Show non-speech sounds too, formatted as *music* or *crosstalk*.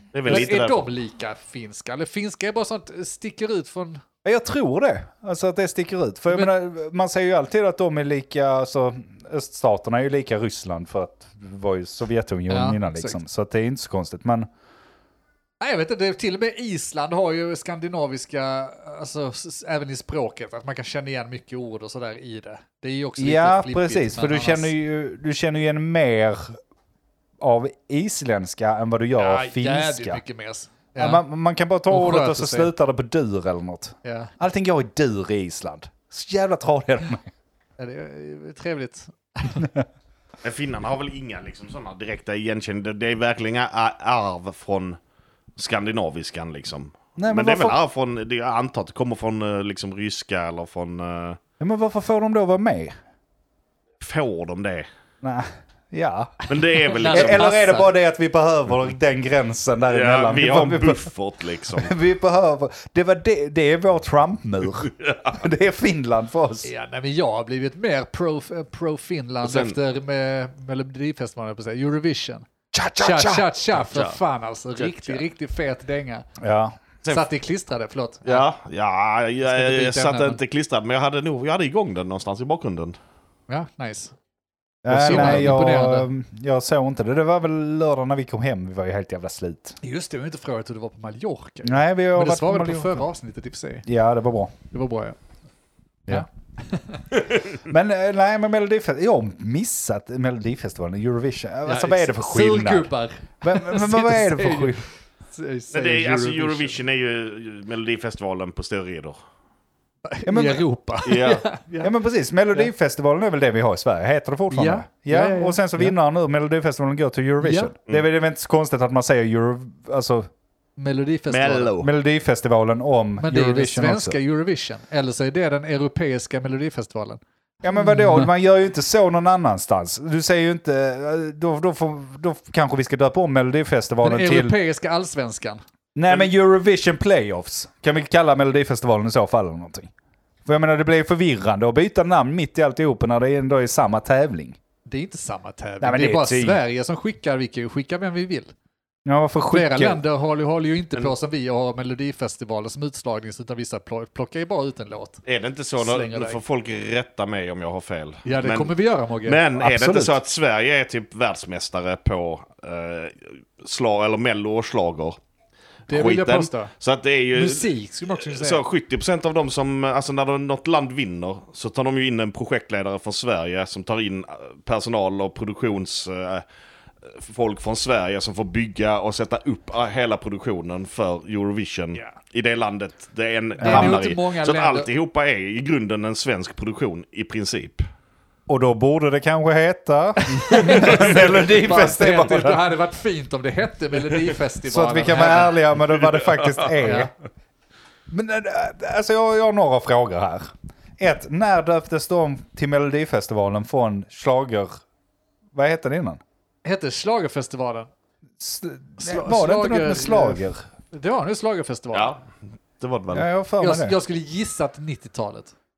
Det är väl Men lite är där. de lika finska? Eller finska är bara sånt eh, sticker ut från... Ja, Jag tror det. Alltså att det sticker ut. För jag menar, man säger ju alltid att de är lika, alltså öststaterna är ju lika Ryssland för att det var ju Sovjetunionen Ja, innan liksom. Så att det är inte så konstigt. Men Nej, jag vet inte, det är till och med Island har ju skandinaviska, alltså s- s- även i språket, att man kan känna igen mycket ord och sådär i det. Det är ju också ja, lite flippigt. precis. För men du annars- känner, ju, du känner ju igen mer av isländska än vad du gör av ja, jävligt finska. mycket mer. s- Ja, Ja. Man, man kan bara ta De ordet sköter och så sig. slutar det på dur eller något. ja. Allting går i dur i Island. Så jävla tradiga de är. Ja, det är trevligt. Men finnarna har väl inga liksom, sådana direkta igenkänningar. Det är verkligen inga a- arv från skandinaviskan liksom. Nej, men men det är väl varför- arv från, det jag antar att det kommer från eh, liksom, ryska eller från... eh, Ja, men varför får de då vara med? Får de det? Nej, ja. Men *laughs* det är väl Lär liksom... dem. Eller är det passar. bara det att vi behöver den gränsen däremellan? Ja, vi har Vi en behöver- buffert liksom. Vi behöver, *laughs* det, var det, det är vår *laughs* Trump-mur. *laughs* Det är Finland för oss. Ja, nej, men jag har blivit mer pro- eh, pro-Finland Och sen- efter med Melodifestivalen, höll jag på att säga, Eurovision. Tja, Tja, tja, tja, tja. tja, för Tja. fan alltså. Tja, Riktig, tja. riktig fet dänga. Ja. Sen- Satt i klistrade, förlåt. Ja, ja jag, inte jag, byta satt ämnen. inte klistrad, men jag hade nog, jag hade igång den någonstans i bakgrunden. Ja, nice. Ja, Äh, så nej, jag, ehm, imponerande. jag såg inte det. Det var väl lördag när vi kom hem. Vi var ju helt jävla slut. Just det, vi har inte frågat hur det var på Mallorca. Nej, vi Men har det varit på svarade på Mallorca. förra avsnittet i och för sig. Ja, det var bra. Det var bra ja. Ja. men eh, nej, men Melodifestivalen. Jag har missat Melodifestivalen, Eurovision. Alltså vad är det för skillnad? Surgubbar. Men, men, men vad är det för Säg- skillnad? Men det är, alltså Eurovision är ju Melodifestivalen på steroider. Ja, men- I Europa. *laughs* Ja. Ja men precis, Melodifestivalen är väl det vi har i Sverige, heter det fortfarande? Ja. ja, Ja, ja, ja. och sen så Ja. vinnaren nu Melodifestivalen går till Eurovision. Ja. Det är väl det är väl inte så konstigt att man säger Euro, alltså, Melodifestivalen. Melodifestivalen om Oh. Men det är det Eurovision också. svenska Eurovision. Eller så är det den europeiska melodifestivalen. Ja men vadå, Mm. man gör ju inte så någon annanstans. Du säger ju inte, eh, då, då, får, då kanske vi ska döpa om Melodifestivalen Den till... europeiska allsvenskan. Nej men Eurovision Playoffs kan vi kalla Melodifestivalen i så fall eller någonting. För jag menar det blir förvirrande att byta namn mitt i alltihopa när det ändå är samma tävling. Det är inte samma tävling. Nej, men det är det är typ- bara tyg. Sverige som skickar. Vi kan ju skicka vem vi vill. Ja varför Flera skickar... länder håller, håller ju inte på som vi och har melodifestivaler som utslagning. Utan vissa plo- plockar ju bara ut en låt. Är det inte så? Nu, Slänger nu dig. får folk rätta mig om jag har fel. Ja, det men, kommer vi göra Mogge. men är det inte Absolut. så att Sverige är typ världsmästare på eh, slag, eller mello och schlager? det vill jag skiten. påstå. Så att det är ju... Musik skulle man också kunna Så säga. 70% av dem som, alltså när de- något land vinner så tar de ju in en projektledare från Sverige som tar in eh, personal och produktionsfolk från Sverige som får bygga och sätta upp eh, hela produktionen för Eurovision i det landet det en är nog hamnar inte i. många så att länder- alltihopa är i grunden en svensk produktion i princip. Och då borde det kanske heta Bara säga att det det Melodifestivalen. hade varit fint om det hette Melodifestivalen. Så att vi kan vara ärliga med det- vad *laughs* det faktiskt är. Men äh, alltså jag, jag har några frågor här. Ett, när döptes de om till Melodifestivalen från slager... Vad hette det innan? Hette Schlagerfestivalen. S- var det inte något med slager- slager? Det var nu Schlagerfestivalen. Ja, det var det väl. Ja, jag har för mig Jag, det. jag skulle gissa att 90-talet.